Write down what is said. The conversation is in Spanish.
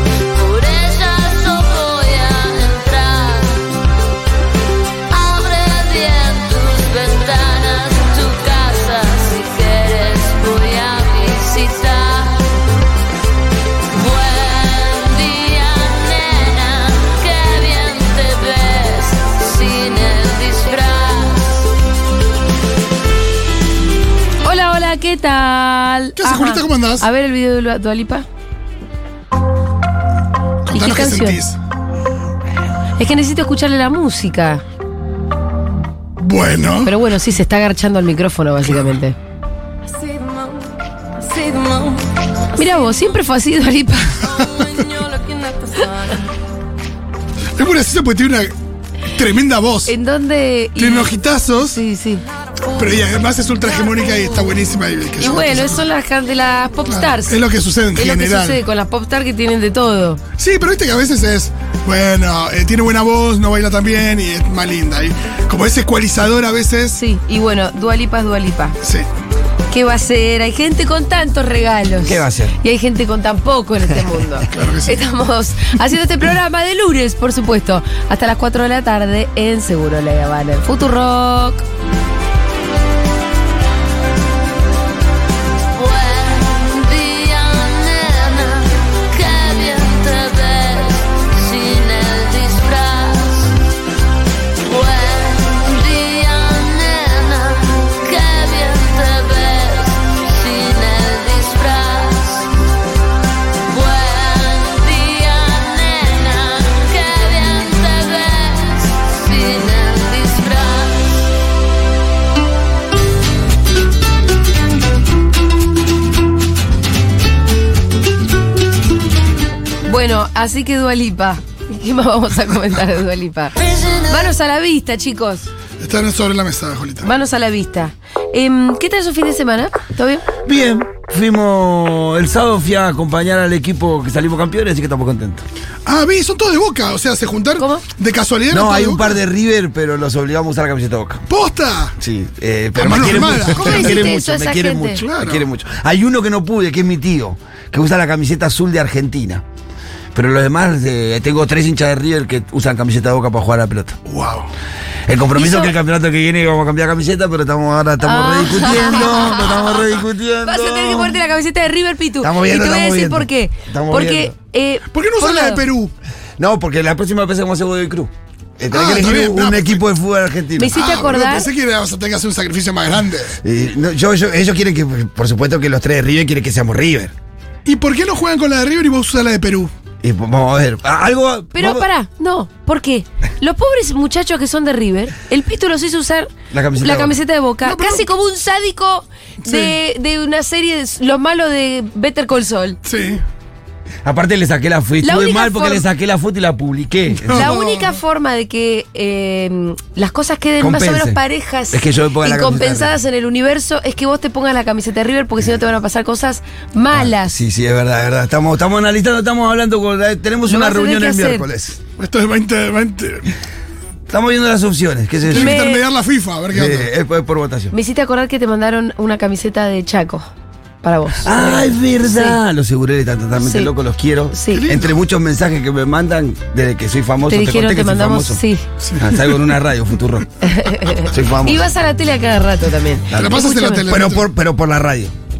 por ellas yo voy a entrar. Abre bien tus ventanas, tu casa si quieres voy a visitar. Buen día, nena, qué bien te ves sin el disfraz. Hola, hola, ¿qué tal? ¿Qué haces, Ajá. Julita? ¿Cómo andás? A ver el video de Dualipa. Contanos qué qué canción? sentís. Es que necesito escucharle la música. Bueno. Pero bueno, sí, se está agarchando al micrófono, básicamente. Mira vos, siempre fue así, Dualipa. Es muy gracioso porque tiene una tremenda voz. ¿En dónde? Eh, y- Tiene hojitazos, Sí, sí. pero y además es ultra hegemónica y está buenísima. Y, que Y yo- bueno, eso son las can- de las popstars. Es lo que sucede en Es lo que general. sucede con las popstars que tienen de todo. Sí, pero viste que a veces es, bueno, eh, tiene buena voz, no baila tan bien y es más linda. Y como es ecualizador a veces. Sí, y bueno, Dualipa es Dualipa. Sí. ¿Qué va a ser? Hay gente con tantos regalos. ¿Qué va a ser? Y hay gente con tan poco en este mundo. Claro que sí. Estamos haciendo este programa de lunes, por supuesto, hasta las 4 de la tarde en Seguro La Habana, en Futurock. Buen día, nena, qué bien te ves sin el disfraz. Buen día, nena, qué bien te ves sin el disfraz. Buen día, nena, qué bien te ves sin el disfraz. Bueno, así que Dualipa. ¿Qué más vamos a comentar de Dualipa? Manos a la vista, chicos. Están sobre la mesa, Jolita. Manos a la vista. Em, ¿Qué tal su fin de semana? ¿Todo bien? Bien. Fuimos. El sábado fui a acompañar al equipo que salimos campeones, así que estamos contentos. Ah, vi, son todos de boca. O sea, se juntaron. ¿Cómo? De casualidad. No, eran hay todos un Boca. par de River, pero los obligamos a usar la camiseta de boca. ¡Posta! Sí, eh, A pero me mano quieren armada. mucho. ¿Cómo Me hiciste quieren eso a mucho, me esa quieren gente? mucho, Claro. me quieren mucho. Hay uno que no pude, que es mi tío, que usa la camiseta azul de Argentina. Pero los demás, eh, tengo tres hinchas de River que usan camiseta de boca para jugar a la pelota. ¡Wow! El Hizo- compromiso es que el campeonato que viene vamos a cambiar camiseta, pero estamos ahora estamos Ah. rediscutiendo, lo estamos rediscutiendo. Vas a tener que ponerte la camiseta de River Pitu. Estamos viendo, y te voy a estamos decir viendo. por qué. Estamos Porque. viendo. eh, ¿Por qué no un usas la de lado- Perú? No, porque la próxima vez hacemos seguro de cruz. Eh, Tenés Ah, que está elegir bien, un, no, un perfecto. equipo de fútbol argentino. pues, Me hiciste Ah, boludo, acordar. Pensé que ibas a tener que hacer un sacrificio más grande. Eh, no, yo- yo- ellos quieren que, por supuesto que los tres de River quieren que seamos River. ¿Y por qué no juegan con la de River y vos usas la de Perú? Y pues, vamos a ver, a- algo... Pero vamos- pará, no, ¿por qué? Los pobres muchachos que son de River, el Pitu los hizo usar La camiseta de Boca. de Boca, casi como un sádico de, de una serie, de los malos de Better Call Saul. Sí. Aparte le saqué la foto, La estuve única mal porque forma- le saqué la foto y la publiqué. No. La única forma de que eh, las cosas queden Compense. más o menos parejas Es que yo me ponga y la camiseta de compensadas en el universo es que vos te pongas la camiseta de River porque si no te van a pasar cosas malas. Ah, Sí, sí, es verdad, es verdad. Estamos, estamos analizando, estamos hablando, con, eh, tenemos Lo una vas a tener reunión que el hacer. miércoles. Esto es 20. 20. Estamos viendo las opciones, qué sé yo. Tiene que Me- intermediar la FIFA, a ver qué onda. Eh, es por, es por votación. Me hiciste acordar que te mandaron una camiseta de Chaco para vos. Ah, es verdad. Los segureles están totalmente Sí. locos, los quiero. Sí. Qué lindo. Entre muchos mensajes que me mandan desde que soy famoso. Te dijeron, conté te que soy mandamos- famoso. sí. Ah, salgo en una radio, futuro. soy famoso. Y vas a la tele a cada rato también. Te la pasas en la Escúchame. tele. Pero por, pero por la radio.